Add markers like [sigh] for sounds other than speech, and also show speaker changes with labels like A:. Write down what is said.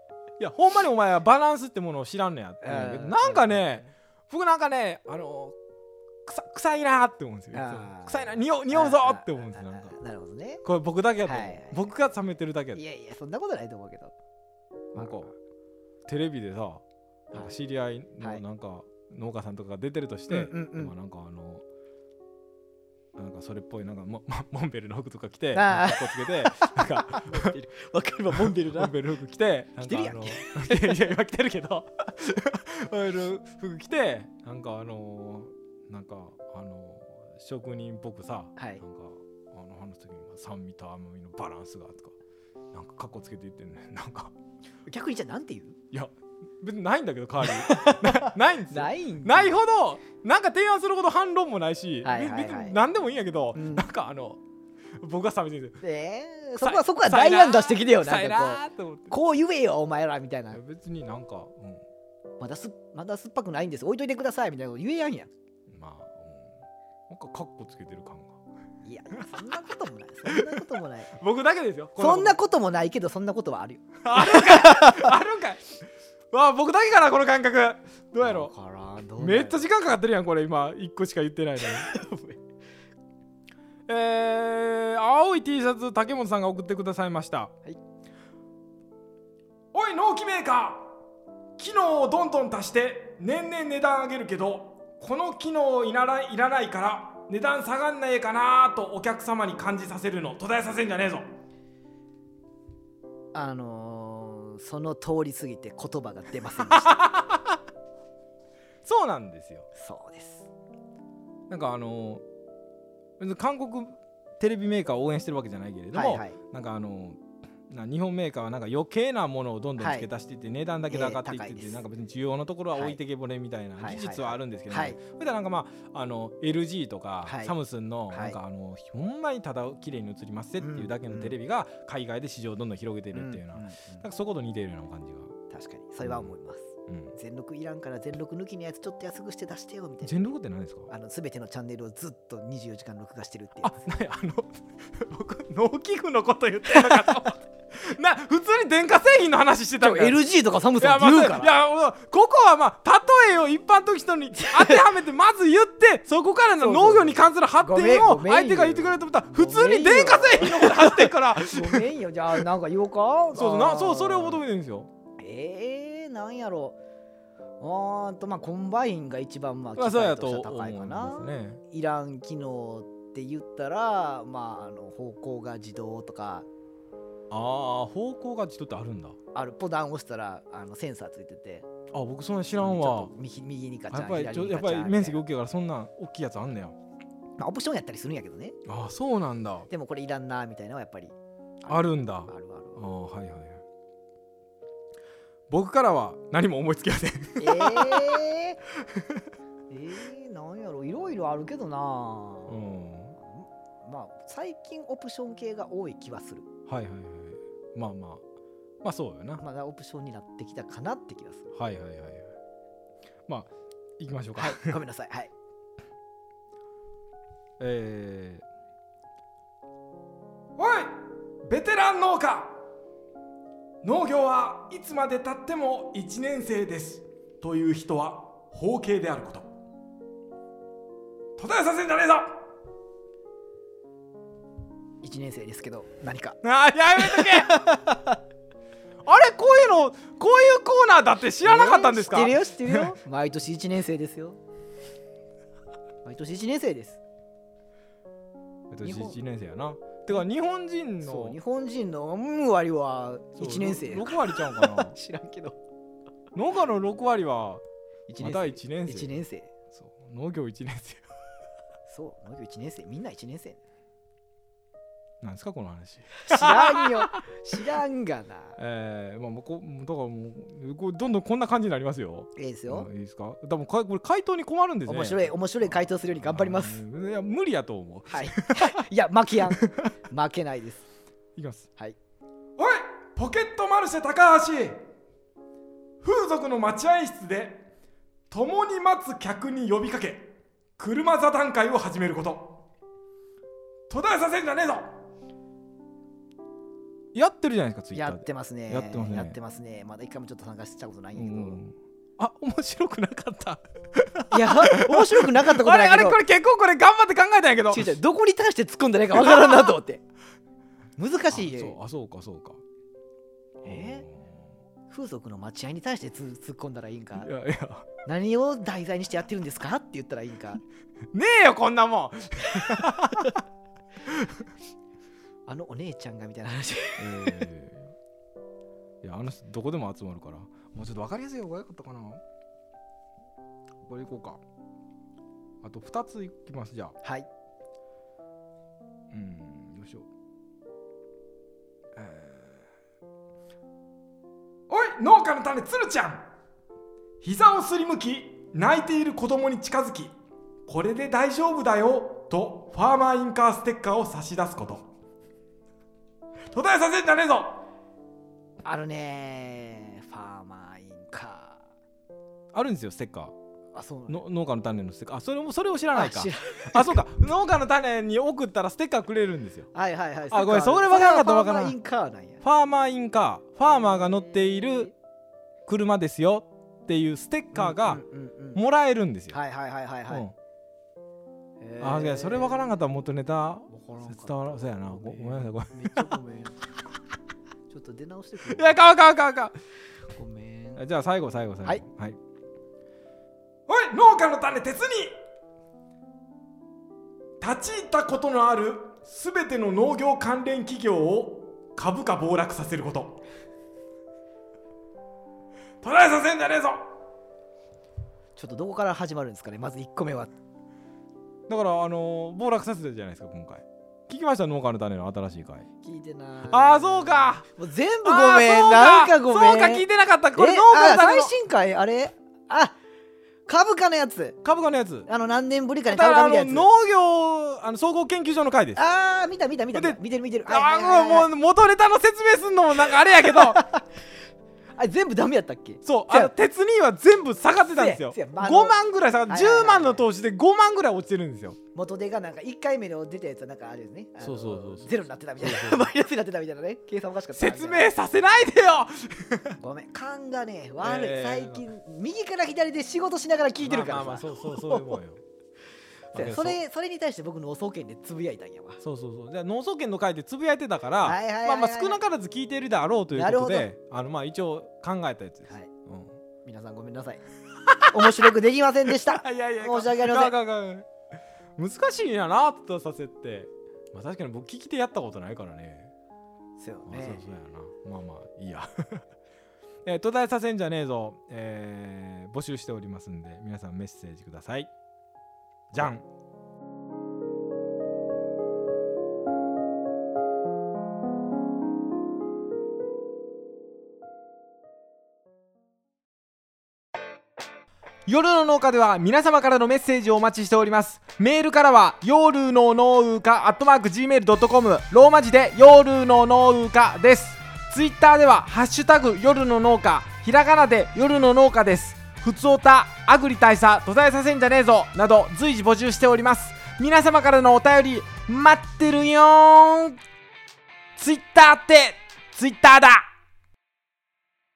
A: いやほんまにお前はバランスってものを知らんのやって言うんやけど、
B: うん
A: なんかね、僕なんかねあの臭臭いなって思うんですよいつも
B: あー
A: 臭いな匂う匂うぞって思うんですよなんか
B: なるほどね
A: これ僕だけやと思う、
B: はいはい
A: 僕が冷めてるだけやと
B: いやいやそんなことないと思うけど
A: なんかテレビでさなんか知り合い
B: は
A: の
B: い
A: なんか農家さんとかが出てるとして、
B: うんうんうん
A: まあなんかあのなんかそれっぽいなんかモモモンベルの服とか着て
B: あ
A: な
B: あ
A: んかここつけてなんか
B: [laughs] わかるわ、モンベル
A: モ [laughs]
B: な
A: ン。ベル服着てなんか
B: 着てるやん
A: あのいやいや今着てるけどモンベル服着てなんかあのなんかあの職人っぽくさ、
B: はい
A: なんかあの話す時に酸味と甘みのバランスがとかなんかカッコつけて言ってん [laughs] ねなんか
B: 逆にじゃあなんて言う
A: いや別にないんだけど代わり [laughs] なないんですよ
B: ないんだ
A: ないほどなんか提案するほど反論もないし、
B: はいはいはい
A: 別に何でもいいんやけど、
B: うん
A: なんかあの僕が寂しいんですよ
B: えー、そ
A: 臭い
B: こは、そこは大乱出してきてよ、
A: 臭
B: ないんか
A: なーと思って
B: こう。こう言えよ、お前ら、みたいな。
A: いや別になんか、う
B: まだす、まだ酸っぱくないんです。置いといてください、みたいなこと言えやんやん。
A: ん、まあ、うん、なんかカッコつけてる感が
B: いや、そんなこともない。そんなこともない。
A: 僕だけですよ
B: そんな
A: [laughs] こ
B: こともないけど、そんなことはあるよ。
A: とあるんかいわあ僕だけかなこの感覚どうやろ
B: わからんどう
A: う
B: なんや
A: めっちゃ時間かかってるやんこれ今1個しか言ってないのに [laughs] えー、青い T シャツ竹本さんが送ってくださいました、
B: い
A: おい納期メーカー機能をどんどん足して年々値段上げるけどこの機能いらないいらないから値段下がんないかなとお客様に感じさせるの途絶えさせんじゃねえぞ
B: あのー、その通り過ぎて言葉が出ませんでした。
A: そうなんですよ
B: そうです。
A: なんかあの別に韓国テレビメーカーを応援してるわけじゃないけれど
B: は
A: も、
B: いはい。
A: なんかあのな日本メーカーはなんか余計なものをどんどん付け足していって、値段だけで上がっていって
B: ええ高い
A: て、
B: です
A: なんか別に需要のところは置いてけぼれみたいな
B: はい
A: 技術はあるんですけど、
B: はいはい
A: それでなんかまああの LG とか、
B: はい
A: サムスンの
B: はい
A: なんかあの、ほんまにただ綺麗に映りますぜっていうだけのテレビが海外で市場をどんどん広げてるっていうような,、
B: んんん
A: なんかそこと似てるような感じが。
B: 確かに。それは思います。
A: うん
B: 全録いらんから全録抜きのやつちょっと安くして出してよみたいな。
A: 全力って何ですか
B: あの全てのチャンネルをずっと24時間録画してるってや
A: あ
B: つ。、
A: なにあの、 [laughs] 僕、農機具のこと言ってんのかと思って。 [laughs] な、普通に電化製品の話してた
B: で
A: ん
B: も
A: かい
B: LG とかサムソン
A: や、
B: って
A: まあ、
B: 言う
A: い
B: から。
A: や、もうここはまあ、例えを一般的人に当てはめて、まず
B: [laughs]
A: 言って、そこからの
B: そうそう
A: 農業に関する発
B: ごめん
A: 展
B: ご
A: を
B: めんよ
A: 相手が言ってくれると思ったら、普通に電化製品のこと話してっ
B: [laughs]
A: から。そう
B: ごめんよ、じゃあなんか言おうか。
A: [laughs] そう、な、そう、それを求
B: め
A: めてるんですよ。
B: ええー、なんやろう。あーんとまあコンバインが一番まあ
A: まあ、
B: 機
A: そう
B: 械
A: や
B: と
A: と
B: しては
A: 思
B: 高いか
A: い
B: な
A: ま。すね。
B: いらん機能って言ったら、まあ、あの方向が自動とか
A: ああ、方向がちょっとあるんだ。
B: あるボタン押したらあのセンサーついてて
A: あ、僕そんな知
B: ち
A: ら
B: ょ
A: ん
B: っ
A: わ
B: と。右右にかちゃ
A: や
B: ん
A: っぱり、ち
B: 左
A: ょ
B: に
A: や
B: か
A: っ
B: ちゃん
A: ぱり面積
B: み
A: 大きいから、そんな大きいやつあんねや。
B: たいなまあ、オプションやったりするんやけどね
A: ああ、そうなんだ。
B: でもこれいらんなみたいなのはやっぱり
A: あるんだ。
B: ある
A: ああはいはいはい僕からは何も思いつきません
B: あるえー、 [laughs] えー、なんやろいろいろあるけどな、
A: うん
B: まあ最近オプション系が多い気はする
A: はいはいはいまあまあまあそうよな、
B: まだオプションになってきたかなって気がする
A: はいはいはいはいまあ行きましょうか、
B: はいごめんなさいはい
A: えー、おいベテラン農家農業はいつまでたっても1年生ですという人は包茎であること途絶えさせんじゃねえぞ
B: 1年生ですけど何か
A: あーやめとけ [laughs] あれこういうのこういうコーナーだって知らなかったんですか、
B: えー知ってるよ知
A: [laughs]
B: ってるよ毎年1年生ですよ毎年1年生です
A: 私
B: 日本
A: 1年生やなてか日本人
B: そう
A: の
B: 日本人のうん割は1年生やか
A: 6割ちゃうか
B: [laughs]
A: な
B: ら知らんけど
A: 農家の6割は
B: 1
A: ま
B: 年
A: た
B: 生
A: 1年生
B: 1年生
A: そう農業1年生
B: そう農業1年生みんな1年生
A: なんですかこの話
B: 知ら
A: [laughs]
B: んよ知らんがな
A: えー、まあもうこだからもうこうどんどんこんな感じになりますよ
B: ええですよ
A: うんいいですか多分かこれ回答に困るんですね
B: 面白い面白い回答するように頑張ります
A: うんいや無理やと思う
B: はい [laughs] いや負けやん負けないです
A: いきます
B: はい
A: おいポケットマルシェ高橋風俗の待合室で共に待つ客に呼びかけ車座談会を始めること途絶えさせんじゃねえぞやってるじゃないですかツイッ
B: や
A: ター
B: っ
A: で
B: てますね
A: やってますね
B: やってますねまだ一回もちょっと参加したことないん
A: う
B: やけど、
A: んあ面白くなかった
B: いや面白くなかったこと
A: あれ
B: ない
A: あ
B: け
A: れ
B: ど
A: これ結構これ頑張って考えたんやけど
B: 違う違うどこに対して突っ込んでないかわからんなと [laughs] 思って難しい
A: あそ
B: よ
A: うあそうかそうか
B: え
A: うん
B: 風俗の待ち合いに対してつ突っ込んだらいいんか
A: いやいや
B: 何を題材にしてやってるんですかって言ったらいいんか
C: ねえよこんなもん
B: あのお姉ちゃんがみたいな話
A: [laughs] えーいやあの人どこでも集まるからもうちょっと分かりやすい方が良かったかなこれいこうかあと2ついきますじゃあ
B: はい
A: うんよいしょえーおい農家の種つるちゃん膝をすりむき泣いている子供に近づきこれで大丈夫だよとファーマーインカーステッカーを差し出すこと途絶えさせんじゃねえぞ
B: あるねファーマーインカ
A: あるんですよステッカー
B: ーあそうなの
A: の農家の種のステッカーあそれもそれを知らない
B: あ
A: か
B: 知ら
A: あそうか農家の種に送ったらステッカーくれるんですよ
B: はいはいはい
A: あごめん
B: っ
A: それわからなかった
B: それは
A: わからなか
B: ファーマー
A: っ
B: インカーなんや
A: ファーマーインカーファーマーが乗っている車ですよっていうステッカーが
B: うんうんうんうん
A: もらえるんですよ、
B: はいはいはいはいはい、
A: うん
B: へ
A: あいやそれわからんか
B: わ
A: ったら元ネタ
B: からんかった
A: 伝わらんそうやなごごめんなさいごめん
B: めっちゃごめんちょっと出直してく
A: [laughs] いや
B: れ
A: かわかわかわか
B: ごめん
A: じゃあ最後最後最後
B: はい、
C: おい農家の種鉄に立ち入ったことのあるすべての農業関連企業を株価暴落させること途絶えさせんじゃねえぞ
B: ちょっとどこから始まるんですかねまず1個目は
A: だからあのー暴落させたじゃないですか今回聞きました農家の種の新しい回
B: 聞いてない
A: ああそうか
B: もう全部ご
A: あー
B: めん
A: そう
B: なんかごめん
A: そうか聞いてなかったこれ
B: え
A: 農家の種
B: あ最
A: の
B: 新回あれあ株価のやつ
A: 株価のやつ
B: あの何年ぶりかに
A: た
B: 株
A: だ
B: 価
A: あ
B: 見た
A: の
B: やつ
A: 農業あの総合研究所の回です
B: あー見た見た見た見た
A: で
B: 見てる見てるはいはいはい
A: あ
B: はい
A: もうもう元ネタの説明すんのもなんかあれやけど
B: あ全部ダメやったっけ
A: そう
B: せ
A: あ
B: や
A: の鉄人は全部下がってたんですよ
B: せや
A: 5
B: せやまああの
A: 万ぐらい下がって
B: はいはいはい
A: 10万の投資で5万ぐらい落ちてるんですよ
B: 元手がなんか1回目の出たやつはなんかあれですねあの
A: そうそうそうそう
B: ゼロになってたみたいなマイナスになってたみたいなね計算おかしかったな
A: 説明させないでよ
B: ごめん勘がね悪い、
A: えー
B: 最近右から左で仕事しながら聞いてるからさ、
A: まあまあまあそうそうそういう
B: [laughs]
A: もんよ
B: せやそれそれに対して僕のお総研でつぶやいたんやわ
A: そうそうそうじゃあ脳総研の回でつぶやいてたから、
B: はいはいはいはい
A: まあまあ少なからず聞いてるであろうということ
B: なる
A: であのまあ一応考えたやつです、
B: はい
A: うん [laughs]
B: 皆さんごめんなさい [laughs] 面白くできませんでした
A: あいやいや
B: 申し訳ありません
A: かかか難しいんやなとさせってまあ確かに僕聞き手やったことないからね
B: そうよ
A: まあ、そう
B: ね
A: そうやなまあまあいいや [laughs] えー、途絶えさせんじゃねえぞ、えー募集しておりますんで皆さんメッセージくださいじゃん
C: 夜の農家では皆様からのメッセージをお待ちしておりますメールからは夜の農家アットマーク Gmail.com ローマ字で夜の農家ですツイッターではハッシュタグ夜の農家ひらがなで夜の農家ですふつおたアグリ大佐途絶えさせんじゃねえぞなど随時募集しております皆様からのお便り待ってるよーんツイッターってツイッターだ